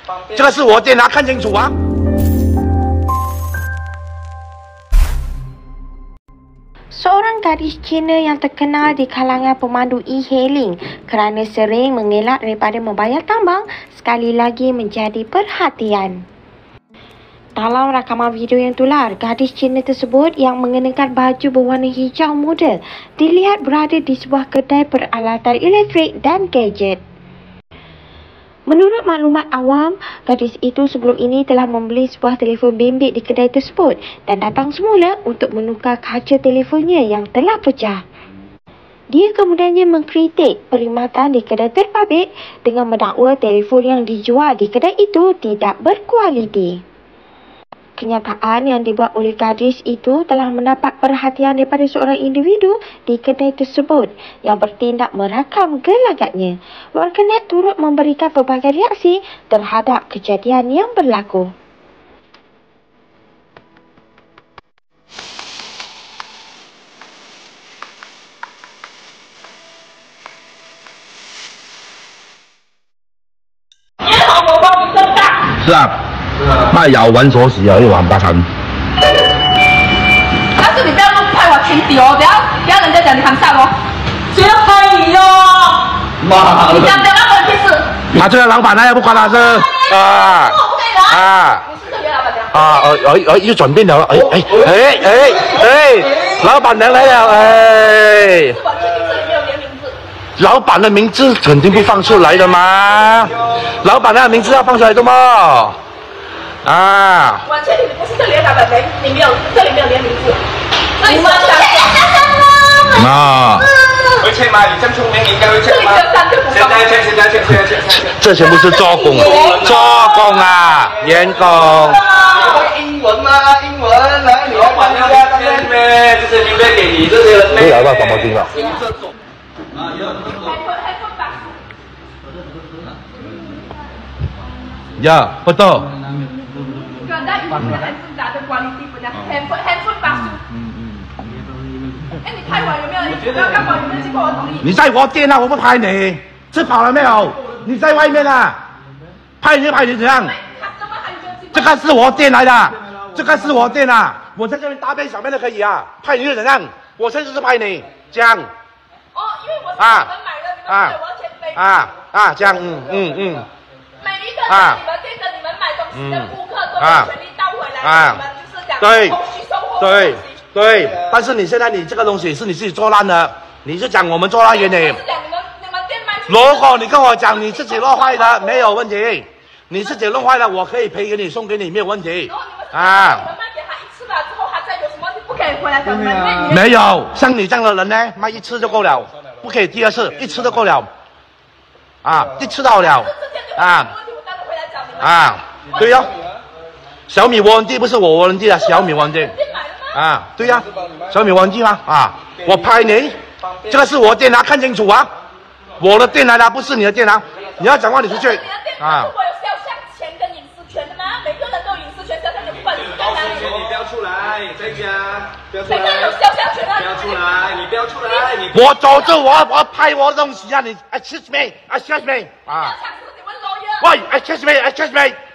这个是我电脑，看清楚啊。Seorang gadis Cina yang terkenal di kalangan pemandu e-hailing kerana sering mengelak daripada membayar tambang sekali lagi menjadi perhatian. Dalam rakaman video yang tular, gadis Cina tersebut yang mengenakan baju berwarna hijau muda dilihat berada di sebuah kedai peralatan elektrik dan gadget. Menurut maklumat awam, gadis itu sebelum ini telah membeli sebuah telefon bimbit di kedai tersebut dan datang semula untuk menukar kaca telefonnya yang telah pecah. Dia kemudiannya mengkritik perkhidmatan di kedai terbabit dengan mendakwa telefon yang dijual di kedai itu tidak berkualiti. Kenyataan yang dibuat oleh gadis itu telah mendapat perhatian daripada seorang individu di kedai tersebut yang bertindak merakam gelagatnya. Warganet turut memberikan pelbagai reaksi terhadap kejadian yang berlaku. 是啊，卖咬文锁死啊，一王八蛋。但是你不要弄拍我裙底哦，不要不要人家讲你喊上哦。谁要拍你哦？妈你讲不要让我去死。他这个老板呢，也不关他事啊我不可以的。啊你是这个老板娘。啊！呃呃呃，又转变了，哎哎哎哎哎，老板娘来了，哎，我这里没有连名字。老板的名字肯定不放出来的嘛，老板的名字要放出来的嘛，啊，我确定你不是这里的老板娘，你没有，这里没有连名字。那你说想啊，会签吗？你这么聪明，你应该会签吗？现在签，现在签，现在签，现在。这全部是做工啊，做工啊，员工。会英文吗？英文，来，你老板要签咩？这些名片给你，这些人可以来吧广播厅了这种啊，有很多种。handphone handphone back。Ya, betul. Ganda itu punya handphone tak ada quality punya. Handphone handphone palsu。哎，你拍我有没有？你不要看我有没有经过我同意？你在我店啊，我不拍你，吃饱了没有？你在外面啊，拍你就拍你怎样？这个是我店来的，这个是我店啊，我在这边大便小便都可以啊，拍你又怎样？我现在是拍你，这样哦，因为我是啊。你们买的，你们啊。我要。啊。啊，这样，嗯嗯嗯，每一个在你们店跟你们买东西的顾客啊。就是讲对。对。对，但是你现在你这个东西是你自己做烂的，你是讲我们做烂给你。我。是讲你们你们店卖出去如果你跟我讲你自己弄坏的，没有问题，你自己弄坏了，我可以赔给你，送给你，没有问题。啊。卖给他一次了之后，他再有什么问题不可以回来找没有，像你这样的人呢，卖一次就够了，不可以第二次，一次就够了，啊，一次到了。啊。啊，对呀、小米无人机不是我无人机了，小米忘记店买了吗？啊，对呀、小米忘记吗？啊，我拍你，这个是我电脑，看清楚啊，我的电脑啊，不是你的电脑，你要讲话你出去你的店啊是我有肖像权跟隐私权的吗？每个人都有隐私权，肖像权不管你是在哪里，你不要出来，在家，不要出来每个人有，肖像权啊！不要出来，你不要出来，你我走着我我拍我的东西啊，你 excuse me，excuse me 啊。想是你问 lawyer，喂，excuse me，excuse me，